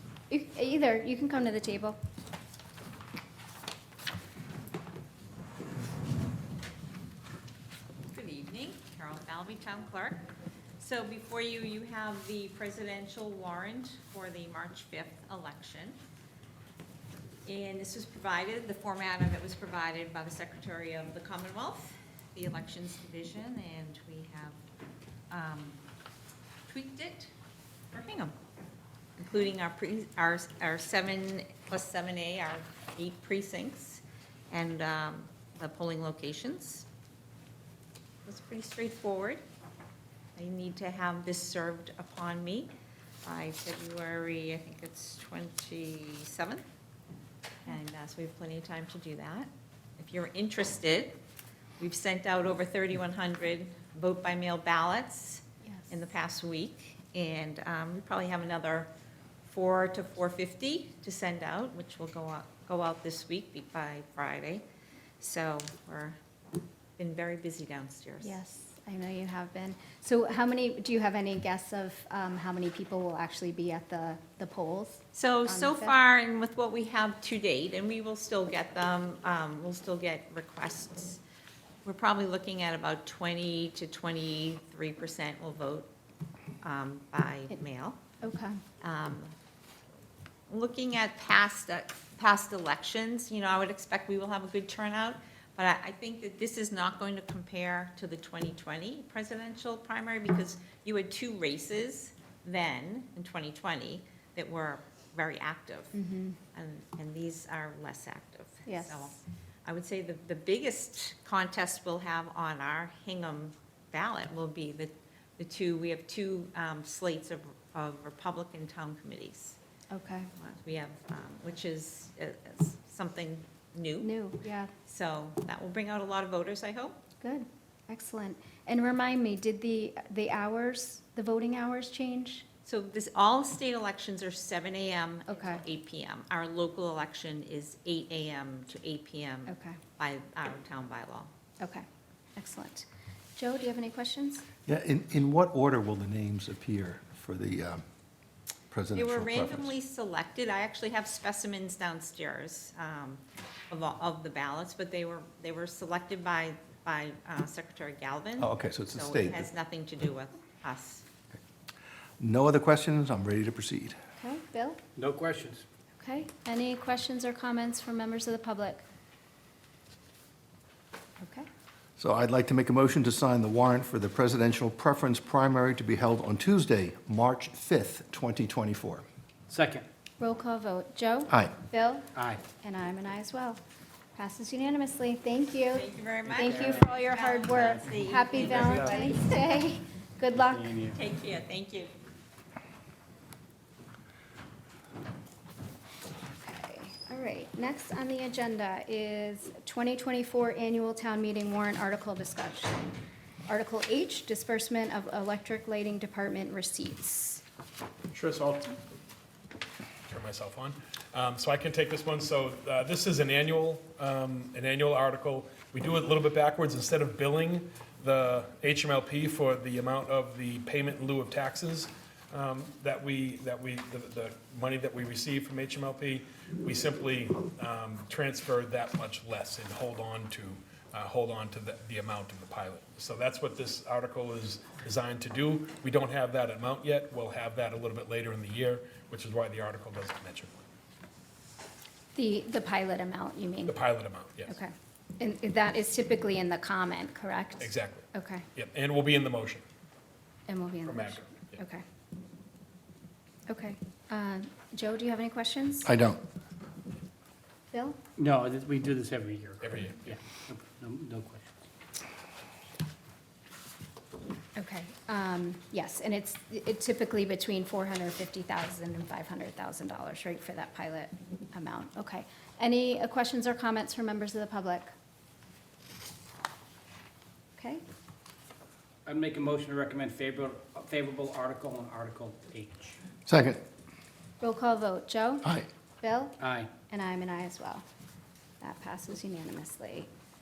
You- Either, you can come to the table. Good evening, Carol Falvey, Town Clerk. So before you, you have the presidential warrant for the March 5th election. And this was provided, the format of it was provided by the Secretary of the Commonwealth, the Elections Division, and we have um, tweaked it for Hingham, including our, pre- our our seven, plus 7A, our eight precincts, and um, the polling locations. It's pretty straightforward. I need to have this served upon me by February, I think it's 27th. And uh, so we have plenty of time to do that. If you're interested, we've sent out over 3,100 vote-by-mail ballots in the past week, and um, we probably have another four to four fifty to send out, which will go out, go out this week be- by Friday. So we're, been very busy downstairs. Yes, I know you have been. So how many, do you have any guess of um, how many people will actually be at the the polls? So, On so the fifth? far, and with what we have to date, and we will still get them, um, we'll still get requests. We're probably looking at about twenty to twenty-three percent will vote, um, by mail. Okay, Um, Looking at past, uh, past elections, you know, I would expect we will have a good turnout, but I, I think that this is not going to compare to the 2020 presidential primary because you had two races then, in 2020, that were very active. And, and these are less active. Yes. So I would say the, the biggest contest we'll have on our Hingham ballot will be the, the two, we have two um, slates of, of Republican town committees. okay. We have, um, which is uh, uh, something new, New, yeah, so that will bring out a lot of voters, I hope. good, excellent. And remind me, did the the hours, the voting hours change? So this, all state elections are seven AM Okay. to eight PM. Our local election is eight AM to eight PM Okay, by our town bylaw. okay, excellent. Joe, do you have any questions? Yeah, in, in what order will the names appear for the um, They presidential were preference? randomly selected. I actually have specimens downstairs um, of, all- of the ballots, but they were, they were selected by, by uh, Secretary Galvin. Oh, okay, so it's the So state. it has nothing to do with us. No other questions? I'm ready to proceed. Okay, Bill? No questions. Okay, any questions or comments from members of the public? Okay, So I'd like to make a motion to sign the warrant for the presidential preference primary to be held on Tuesday, March 5th, 2024. Second. roll call vote. Joe? Aye. Bill? Aye. And I'm an aye as well. Passes unanimously. Thank you. Thank you very much. Thank you for all your hard work. Valentine's Day. Happy Valentine's Day. Good luck. Take care, thank you. Okay, all right. Next on the agenda is 2024 Annual Town Meeting Warrant Article Discussion. Article H, Disbursement of Electric Lighting Department Receipts. Sure, so I'll turn myself on. Um, So I can take this one. So uh, this is an annual, um, an annual article. We do it a little bit backwards. Instead of billing the HMLP for the amount of the payment in lieu of taxes um, that we, that we, the- the money that we receive from HMLP, we simply um, transfer that much less and hold on to, uh, hold on to the- the amount of the pilot. So that's what this article is designed to do. We don't have that amount yet. We'll have that a little bit later in the year, which is why the article doesn't mention it. The, the pilot amount, you mean? The pilot amount, yes. Okay. And that is typically in the comment, correct? Exactly. Okay, Yep, and will be in the motion and we'll be in the from motion. Acura. yeah. Okay. Okay. Uh, Joe, do you have any questions? I don't. Bill? No, th- we do this every year. Every year, Yeah, no, no no questions. Okay, um, yes, and it's it typically between $450,000 and $500,000, right, for that pilot amount? Okay. Any uh, questions or comments from members of the public? Okay, I'd make a motion to recommend favorable, favorable article on Article H. Second. roll call vote. Joe? Aye. Bill? Aye. And I'm an aye as well. That passes unanimously.